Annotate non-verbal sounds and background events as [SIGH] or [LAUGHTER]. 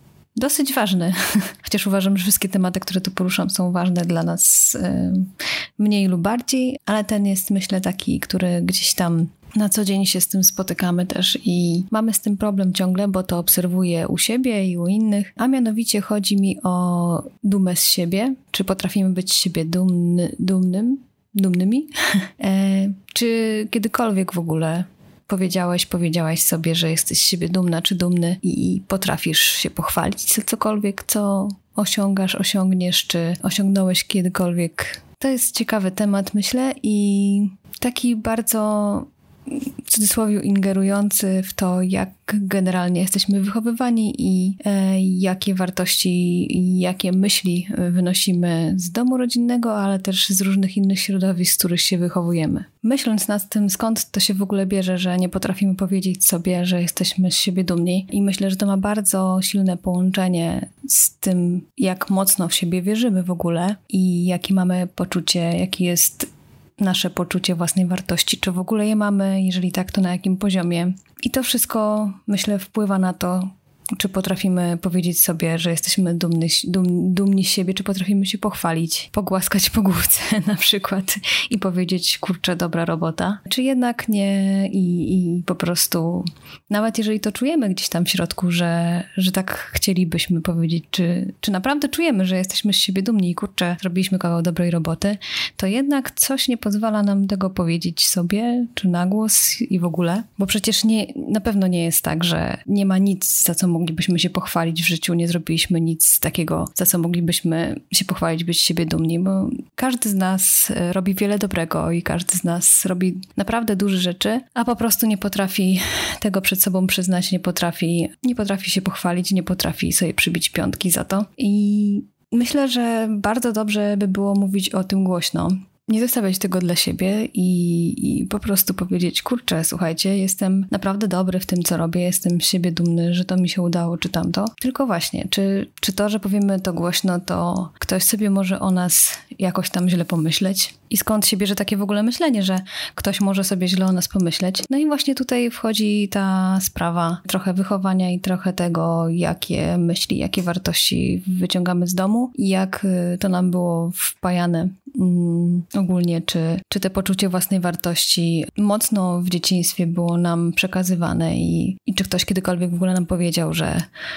dosyć ważny. [LAUGHS] Chociaż uważam, że wszystkie tematy, które tu poruszam, są ważne dla nas e, mniej lub bardziej, ale ten jest, myślę, taki, który gdzieś tam na co dzień się z tym spotykamy też i mamy z tym problem ciągle, bo to obserwuję u siebie i u innych, a mianowicie chodzi mi o dumę z siebie. Czy potrafimy być z siebie dumny, dumnym, dumnymi? [LAUGHS] e, czy kiedykolwiek w ogóle powiedziałeś, powiedziałaś sobie, że jesteś z siebie dumna czy dumny i potrafisz się pochwalić za cokolwiek, co osiągasz, osiągniesz, czy osiągnąłeś kiedykolwiek. To jest ciekawy temat, myślę, i taki bardzo w cudzysłowie ingerujący w to, jak generalnie jesteśmy wychowywani i e, jakie wartości jakie myśli wynosimy z domu rodzinnego, ale też z różnych innych środowisk, z których się wychowujemy. Myśląc nad tym, skąd to się w ogóle bierze, że nie potrafimy powiedzieć sobie, że jesteśmy z siebie dumni, i myślę, że to ma bardzo silne połączenie z tym, jak mocno w siebie wierzymy w ogóle i jakie mamy poczucie, jaki jest nasze poczucie własnej wartości, czy w ogóle je mamy, jeżeli tak, to na jakim poziomie. I to wszystko, myślę, wpływa na to, czy potrafimy powiedzieć sobie, że jesteśmy dumni, dum, dumni z siebie, czy potrafimy się pochwalić, pogłaskać po główce [LAUGHS] na przykład i powiedzieć, kurczę, dobra robota, czy jednak nie i, i po prostu, nawet jeżeli to czujemy gdzieś tam w środku, że, że tak chcielibyśmy powiedzieć, czy, czy naprawdę czujemy, że jesteśmy z siebie dumni i kurczę, zrobiliśmy kawał dobrej roboty, to jednak coś nie pozwala nam tego powiedzieć sobie, czy na głos i w ogóle, bo przecież nie, na pewno nie jest tak, że nie ma nic, za co moglibyśmy się pochwalić w życiu, nie zrobiliśmy nic takiego, za co moglibyśmy się pochwalić, być siebie dumni, bo każdy z nas e, robi wiele dobrego i każdy z nas robi naprawdę duże rzeczy, a po prostu nie potrafi tego przed sobą przyznać, nie potrafi, nie potrafi się pochwalić, nie potrafi sobie przybić piątki za to. I myślę, że bardzo dobrze by było mówić o tym głośno nie zostawiać tego dla siebie i, i, po prostu powiedzieć, kurczę, słuchajcie, jestem naprawdę dobry w tym, co robię, jestem z siebie dumny, że to mi się udało, czy tamto. Tylko właśnie, czy, czy to, że powiemy to głośno, to ktoś sobie może o nas jakoś tam źle pomyśleć? I skąd się bierze takie w ogóle myślenie, że ktoś może sobie źle o nas pomyśleć? No i właśnie tutaj wchodzi ta sprawa trochę wychowania i trochę tego, jakie myśli, jakie wartości wyciągamy z domu i jak y, to nam było wpajane mm, ogólnie, czy, czy te poczucie własnej wartości mocno w dzieciństwie było nam przekazywane i, i czy ktoś kiedykolwiek w ogóle nam powiedział, że,